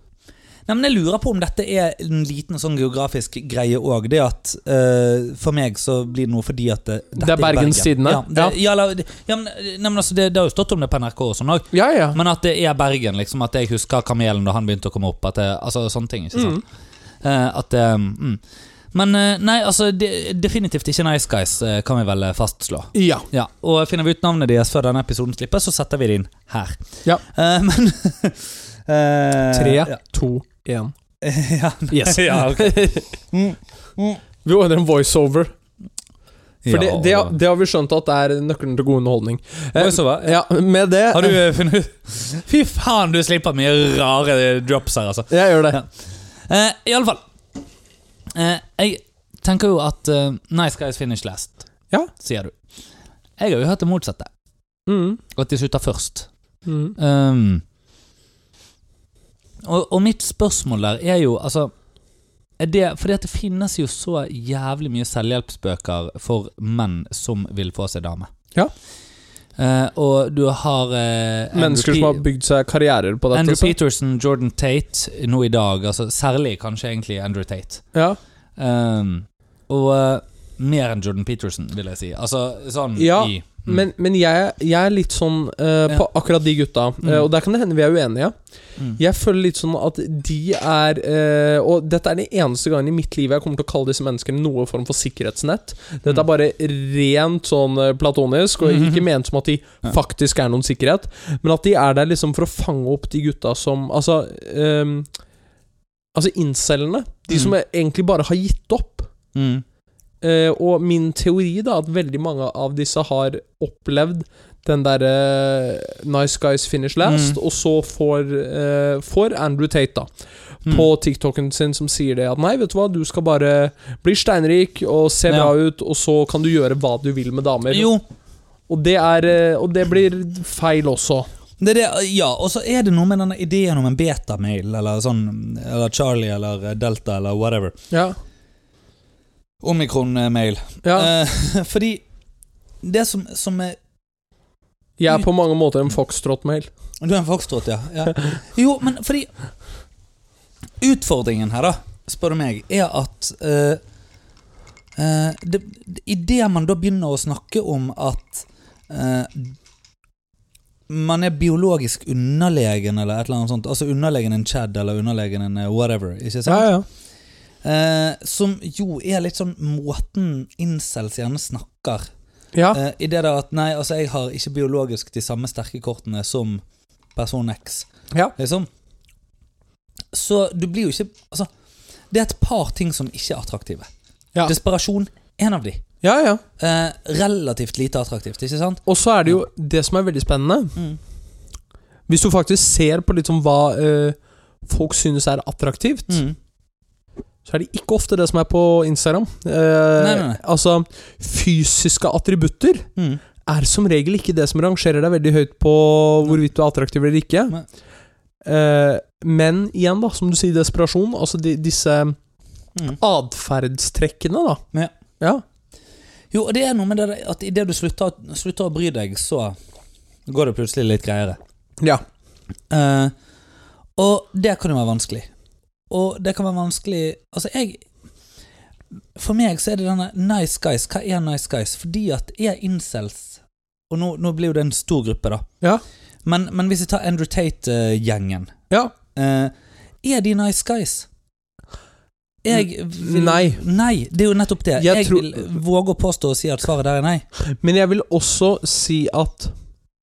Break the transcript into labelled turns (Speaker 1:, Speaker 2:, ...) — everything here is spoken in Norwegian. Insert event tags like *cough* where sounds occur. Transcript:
Speaker 1: Nei, men Jeg lurer på om dette er en liten sånn geografisk greie òg. Det at eh, for meg så blir det noe fordi at det, dette
Speaker 2: Det er eh? Bergens Tidende.
Speaker 1: Ja, det, ja. eller- ja, men, nei, men altså, det, det har jo stått om det på NRK og sånn òg.
Speaker 2: Ja, ja.
Speaker 1: Men at det er Bergen, liksom. At jeg husker Kamelen da han begynte å komme opp. At det, altså sånne ting, ikke sant?
Speaker 2: Mm.
Speaker 1: Eh, at det, mm. Men eh, nei, altså de, definitivt ikke Nice Guys, eh, kan vi vel eh, fastslå.
Speaker 2: Ja.
Speaker 1: Ja, Og finner vi ut navnet deres før denne episoden slippes, så setter vi det inn her.
Speaker 2: Ja.
Speaker 1: Eh, men *laughs* eh,
Speaker 2: Tre,
Speaker 1: Ja.
Speaker 2: to, én.
Speaker 1: ja.
Speaker 2: Yes.
Speaker 1: *laughs* ja, ok. Mm. Mm.
Speaker 2: Vi ordner en voiceover. For det,
Speaker 1: Ja,
Speaker 2: det,
Speaker 1: og-
Speaker 2: det har vi skjønt at det er nøkkelen til god underholdning. Eh,
Speaker 1: Voiceover?
Speaker 2: ja, med det
Speaker 1: Har du eh, funnet ut Fy faen, du slipper mye rare drops her, altså.
Speaker 2: Jeg gjør det.
Speaker 1: Ja. Uh, Iallfall. Uh, jeg tenker jo at eh, Nice guys finish last,
Speaker 2: Ja.
Speaker 1: sier du. Jeg har jo hørt det motsatte.
Speaker 2: Mm.
Speaker 1: At de slutter først.
Speaker 2: Mm.
Speaker 1: Ehm, og, og mitt spørsmål der er jo altså er det, Fordi at det finnes jo så jævlig mye selvhjelpsbøker for menn som vil få seg dame.
Speaker 2: Ja.
Speaker 1: Eh, og du har eh, Andrew
Speaker 2: Mennesker som
Speaker 1: Pe-
Speaker 2: har bygd seg karrierer på dette.
Speaker 1: Andrew
Speaker 2: så-
Speaker 1: Peterson, Jordan Tate nå i dag, altså særlig kanskje egentlig Andrew Tate.
Speaker 2: Ja.
Speaker 1: Ehm, og eh, mer enn Jordan Peterson, vil jeg si. Altså sånn
Speaker 2: Ja,
Speaker 1: i mm.
Speaker 2: Men, men jeg, jeg er litt sånn eh, på akkurat de gutta, eh,
Speaker 1: Mm.
Speaker 2: og der kan det hende vi er uenige.
Speaker 1: Mm.
Speaker 2: Jeg føler litt sånn at de er eh, Og dette er den eneste gangen i mitt liv jeg kommer til å kalle disse menneskene noe form for sikkerhetsnett. Dette
Speaker 1: Mm.
Speaker 2: er bare rent sånn eh, platonisk, og
Speaker 1: Mm-hmm.
Speaker 2: ikke ment som at de faktisk er noen sikkerhet, men at de er der liksom for å fange opp de gutta som Altså ehm, Altså incelene. De som egentlig bare har gitt opp.
Speaker 1: Mm.
Speaker 2: Eh, og min teori da at veldig mange av disse har opplevd den derre Nice guys finish last,
Speaker 1: Mm.
Speaker 2: og så får, eh, får Andrew Tate, da,
Speaker 1: Mm.
Speaker 2: på TikToken sin, som sier det at nei, vet du hva, du skal bare bli steinrik og se
Speaker 1: Ja.
Speaker 2: bra ut, og så kan du gjøre hva du vil med damer.
Speaker 1: Jo,
Speaker 2: Og, det er, eh, og det blir feil også.
Speaker 1: det er det, ja, og så er det noe med denne ideen om en betamail, eller sånn Eller Charlie eller Delta eller whatever.
Speaker 2: Ja.
Speaker 1: Omikron-mail.
Speaker 2: ja.
Speaker 1: Eh, *laughs* fordi det som, som er
Speaker 2: Jeg er på mange måter en foxtrot-mail.
Speaker 1: Du er en foxtrot, ja. ja. Jo, men fordi Utfordringen her, da, spør du meg, er at eh, eh, det, Idet man da begynner å snakke om at eh, man er biologisk underlegen eller et eller annet sånt, altså underlegen en Chad eller underlegen en eh, whatever, ikke sant?
Speaker 2: ja.
Speaker 1: Eh, som jo er litt sånn måten incels gjerne snakker
Speaker 2: ja.
Speaker 1: Eh, I det da at Nei, altså jeg har ikke biologisk de samme sterke kortene som person X.
Speaker 2: Ja.
Speaker 1: Liksom. Så du blir jo ikke Altså, det er et par ting som ikke er attraktive.
Speaker 2: Ja.
Speaker 1: Desperasjon, en av de.
Speaker 2: ja, ja.
Speaker 1: Eh, relativt lite attraktivt, ikke sant?
Speaker 2: Og så er det jo det som er veldig spennende
Speaker 1: Mm.
Speaker 2: Hvis du faktisk ser på litt sånn hva eh, folk synes er attraktivt,
Speaker 1: Mm.
Speaker 2: så er det ikke ofte det som er på Instagram. Eh,
Speaker 1: Nei, nei, nei.
Speaker 2: Altså, fysiske attributter
Speaker 1: Mm.
Speaker 2: er som regel ikke det som rangerer deg veldig høyt på hvorvidt du er attraktiv eller ikke.
Speaker 1: Nei.
Speaker 2: Eh, men igjen, da, som du sier, desperasjon. Altså de, disse
Speaker 1: Mm.
Speaker 2: atferdstrekkene, da.
Speaker 1: Ja. Jo, og det er noe med det der at idet du slutter, slutter å bry deg, så går det plutselig litt greiere.
Speaker 2: Ja.
Speaker 1: Eh, og det kan jo være vanskelig. Og det kan være vanskelig Altså, jeg For meg så er det denne nice guys. Hva er nice guys? Fordi at er incels Og nå, nå blir jo det en stor gruppe, da.
Speaker 2: Ja.
Speaker 1: Men, men hvis jeg tar Andrew Tate-gjengen eh,
Speaker 2: Ja.
Speaker 1: Er de nice guys? Jeg vil
Speaker 2: Nei.
Speaker 1: Nei, det er jo nettopp det.
Speaker 2: Jeg
Speaker 1: Jeg,
Speaker 2: tror-
Speaker 1: vil våge å påstå og si at svaret der er nei.
Speaker 2: Men jeg vil også si at